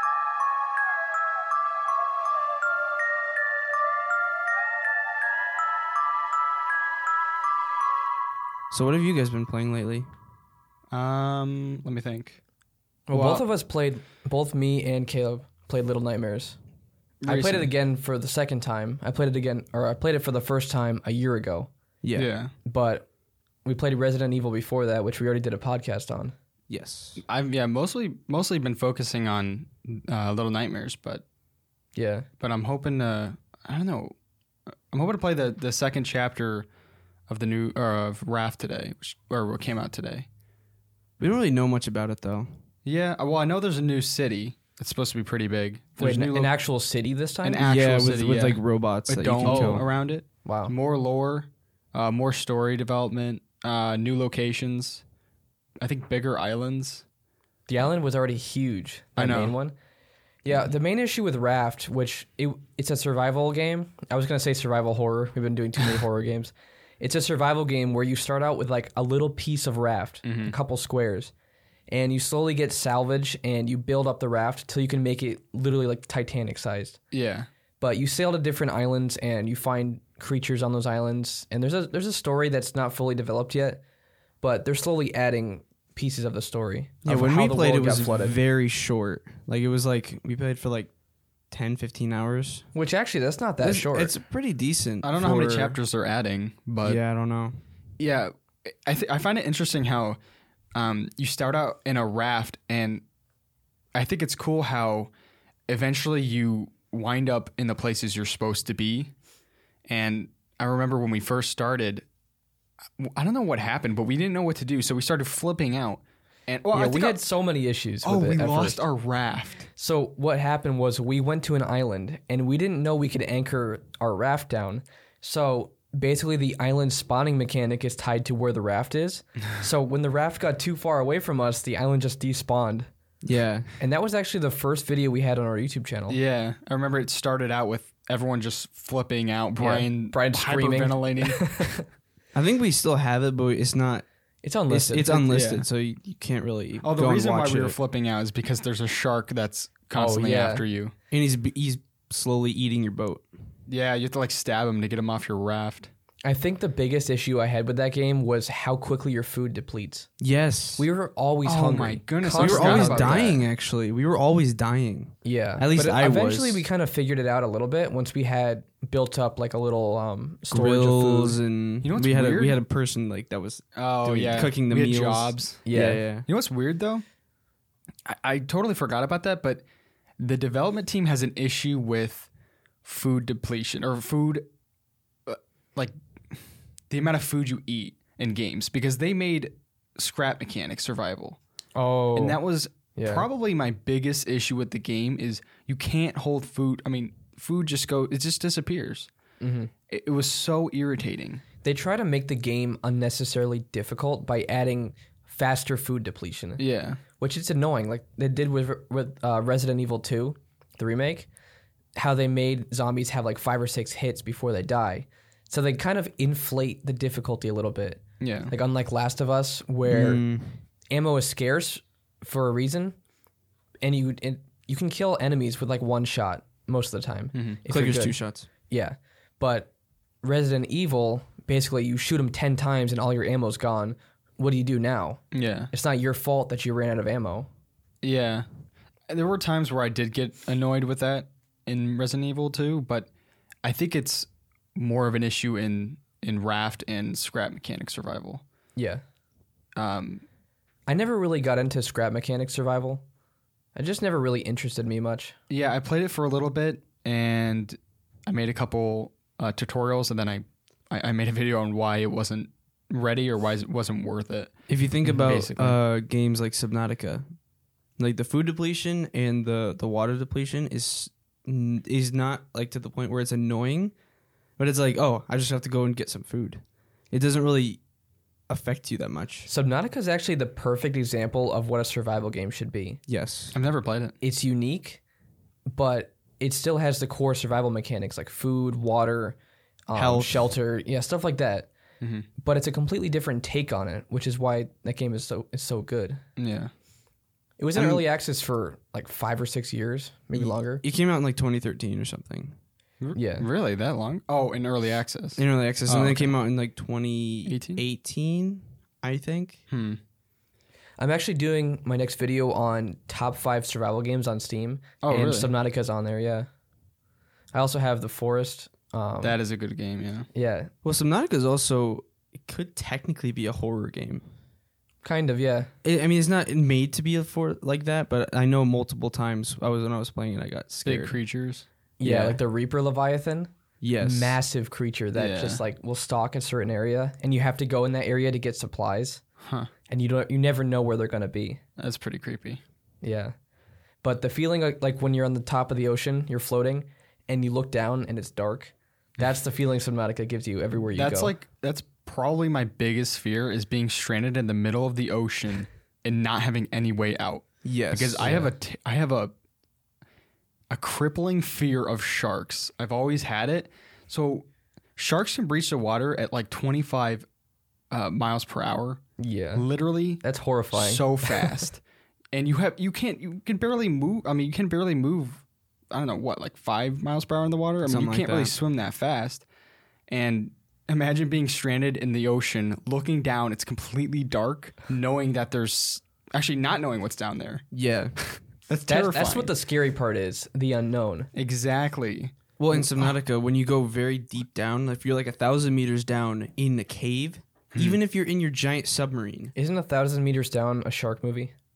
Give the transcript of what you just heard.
So, what have you guys been playing lately? Um, let me think. Well, Well- both of us played. Both me and Caleb played Little Nightmares. I played it Recently. again for the second time. I played it again, or I played it for the first time a year ago. Yeah. yeah. But we played Resident Evil before that, which we already did a podcast on. Yes. I've yeah mostly mostly been focusing on uh, Little Nightmares, but Yeah, but I'm hoping to I don't know I'm hoping to play the the second chapter of the new or of Raft today, which or what came out today. We don't really know much about it though. Yeah, uh, well I know there's a new city. It's supposed to be pretty big. There's wait, new an, lo- an actual city this time. an actual yeah, with, city with yeah. like robots a that dome you can kill. Oh. around it. wow, More lore, uh, more story development, uh, new locations. I think bigger islands. the island was already huge. The I know. main one. Yeah, the main issue with Raft, which it, it's a survival game. I was gonna say survival horror. We've been doing too many horror games. It's a survival game where you start out with like a little piece of raft, Mm-hmm. a couple squares, and you slowly get salvage and you build up the raft till you can make it literally like Titanic sized. Yeah. but you sail to different islands and you find creatures on those islands and there's a there's a story that's not fully developed yet but they're slowly adding pieces of the story Yeah, of when how we the played, it world got was flooded very short. Like it was like we played for like 10, 15 hours. which actually that's not that it's, short It's pretty decent. I don't know how many for- chapters they're adding, but yeah, I don't know. yeah, I th- I find it interesting how um, you start out in a raft, and I think it's cool how eventually you wind up in the places you're supposed to be. And I remember when we first started, I don't know what happened, but we didn't know what to do, so we started flipping out. And well, yeah, I we think I- had so many issues oh, with we it at lost first. our raft. so what happened was we went to an island and we didn't know we could anchor our raft down so basically the island spawning mechanic is tied to where the raft is so when the raft got too far away from us the island just despawned Yeah, And that was actually the first video we had on our YouTube channel. Yeah, I remember it started out with everyone just flipping out, Brian, Brian screaming. hyperventilating. I think we still have it, but it's not. It's It's, unlisted. it's unlisted, so you, you can't really. Oh, the go and reason why watch we were it. flipping out is because there's a shark that's constantly yeah. after you. and he's he's slowly eating your boat. Yeah, you have to like stab him to get him off your raft. I think the biggest issue I had with that game was how quickly your food depletes. Yes, We were always Oh hungry. my goodness, we I were forgot always about that. dying. Actually, we were always dying. Yeah. At least but I eventually was. we kind of figured it out a little bit once we had built up like a little um storage of Grills food. and You know what's we had a, weird? we had a person like that was Oh doing- yeah, cooking the we meals. Had jobs. yeah Yeah. yeah You know what's weird though? I, I totally forgot about that, but the development team has an issue with food depletion or food, uh, like the amount of food you eat in games because they made scrap mechanics survival. Oh. and that was Yeah. probably my biggest issue with the game is you can't hold food i mean food just go it just disappears it, it was so irritating they try to make the game unnecessarily difficult by adding faster food depletion. yeah which it's annoying. Like they did with with uh, Resident Evil Two, the remake, how they made zombies have like five or six hits before they die, so they kind of inflate the difficulty a little bit. yeah Like unlike Last of Us, where ammo is scarce for a reason, and you and you can kill enemies with like one shot most of the time. if you're clickers good. two shots. Yeah, but Resident Evil basically you shoot them ten times and all your ammo's gone. What do you do now? yeah It's not your fault that you ran out of ammo. yeah there were times where i did get annoyed with that in resident evil 2 but i think it's more of an issue in in raft and scrap mechanic survival Yeah. um I never really got into scrap mechanic survival. It just never really interested me much. yeah i played it for a little bit and i made a couple uh, tutorials and then I, I i made a video on why it wasn't ready or why it wasn't worth it If you think about Mhm, basically. uh, games like Subnautica, like the food depletion and the the water depletion is n- is not like to the point where it's annoying, but it's like oh I just have to go and get some food. It doesn't really affect you that much. Subnautica is actually the perfect example of what a survival game should be. Yes. I've never played it. It's unique, but it still has the core survival mechanics like food, water, um, Health. shelter, yeah, stuff like that. But it's a completely different take on it, which is why that game is so is so good. Yeah. It was in early access for like five or six years, maybe longer. It came out in like 2013 or something. Yeah. Really? That long? Oh, in early access. In early access, and Oh, then it okay. came out in like 2018, I think. Hmm. I'm actually doing my next video on top five survival games on Steam. Oh, and really? Subnautica's on there, yeah. I also have The Forest. Um, That is a good game, yeah. yeah, Well, Subnautica is also it could technically be a horror game. kind of, yeah. I I mean, it's not made to be for like that, but I know multiple times I was when I was playing it, I got Big scared. creatures. Yeah, Yeah. like the Reaper Leviathan. yes, Massive creature that Yeah. just like will stalk a certain area and you have to go in that area to get supplies. Huh. And you don't you never know where they're gonna be. That's pretty creepy. Yeah. But the feeling like, like when you're on the top of the ocean, you're floating and you look down and it's dark. That's the feeling Subnautica gives you everywhere you go. That's like that's probably my biggest fear is being stranded in the middle of the ocean and not having any way out. yes, Because I have a t- I have a a crippling fear of sharks. I've always had it. So sharks can breach the water at like 25 uh, miles per hour. Yeah. Literally That's horrifying. so fast. and you have you can't you can barely move. I mean, you can barely move. I don't know what, like five miles per hour in the water. I mean, Something you like can't really that. swim that fast. And imagine being stranded in the ocean, looking down. It's completely dark, knowing that there's actually not knowing what's down there. yeah. That's That- terrifying. that's what the scary part is, the unknown. exactly. Well, in Subnautica, when you go very deep down, if you're like a thousand meters down in the cave, Hmm. even if you're in your giant submarine, Isn't a thousand meters down a shark movie?